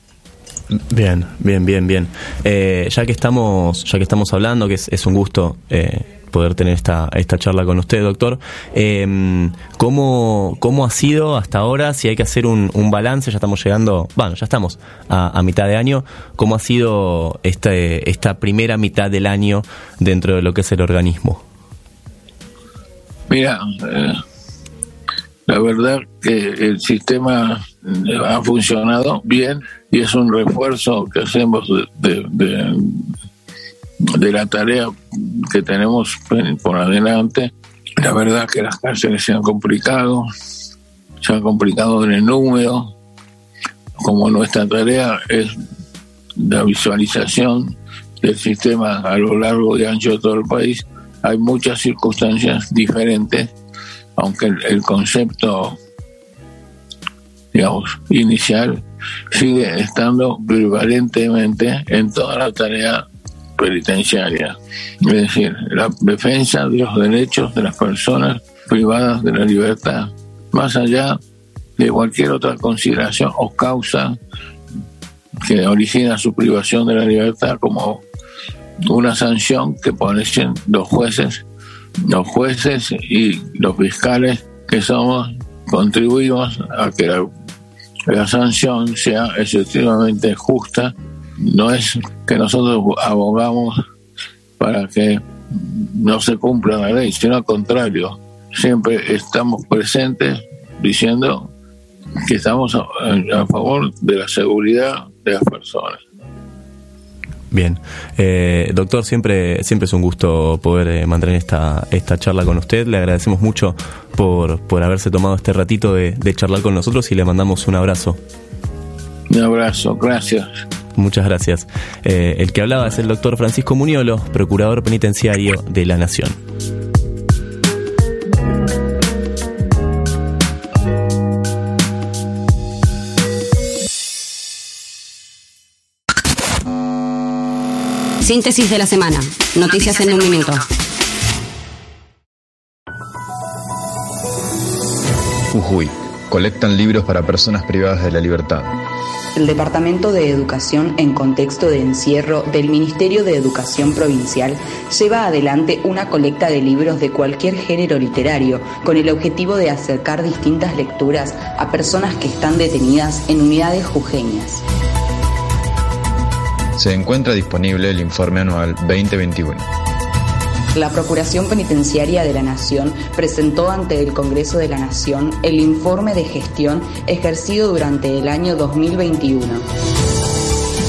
Bien, bien, bien, bien. Eh, ya que estamos, ya que estamos hablando, que es, un gusto eh, poder tener esta, esta charla con usted, doctor. Eh, ¿cómo, ¿Cómo ha sido hasta ahora? Si hay que hacer un, balance, ya estamos llegando, bueno, ya estamos a, mitad de año. ¿Cómo ha sido este, esta primera mitad del año dentro de lo que es el organismo? Mira, eh, la verdad que el sistema ha funcionado bien y es un refuerzo que hacemos de la tarea que tenemos por adelante. La verdad que las cárceles se han complicado, se han complicado en el número, como nuestra tarea es la visualización del sistema a lo largo y ancho de todo el país, hay muchas circunstancias diferentes, aunque el, concepto, digamos, inicial sigue estando prevalentemente en toda la tarea penitenciaria, es decir, la defensa de los derechos de las personas privadas de la libertad, más allá de cualquier otra consideración o causa que origina su privación de la libertad como una sanción que ponen los jueces, los jueces y los fiscales que somos, contribuimos a que la, sanción sea efectivamente justa. No es que nosotros abogamos para que no se cumpla la ley, sino al contrario, siempre estamos presentes diciendo que estamos a, favor de la seguridad de las personas. Bien, eh, doctor, siempre, siempre es un gusto poder eh, mantener esta, esta charla con usted. Le agradecemos mucho por, por haberse tomado este ratito de, charlar con nosotros y le mandamos un abrazo. Un abrazo, gracias. Muchas gracias. Eh, el que hablaba es el doctor Francisco Muñolo, procurador penitenciario de la Nación. Síntesis de la semana. Noticias en un minuto. Jujuy. Colectan libros para personas privadas de la libertad. El Departamento de Educación en contexto de encierro del Ministerio de Educación Provincial lleva adelante una colecta de libros de cualquier género literario con el objetivo de acercar distintas lecturas a personas que están detenidas en unidades jujeñas se encuentra disponible el informe anual 2021. La Procuración Penitenciaria de la Nación presentó ante el Congreso de la Nación el informe de gestión ejercido durante el año 2021.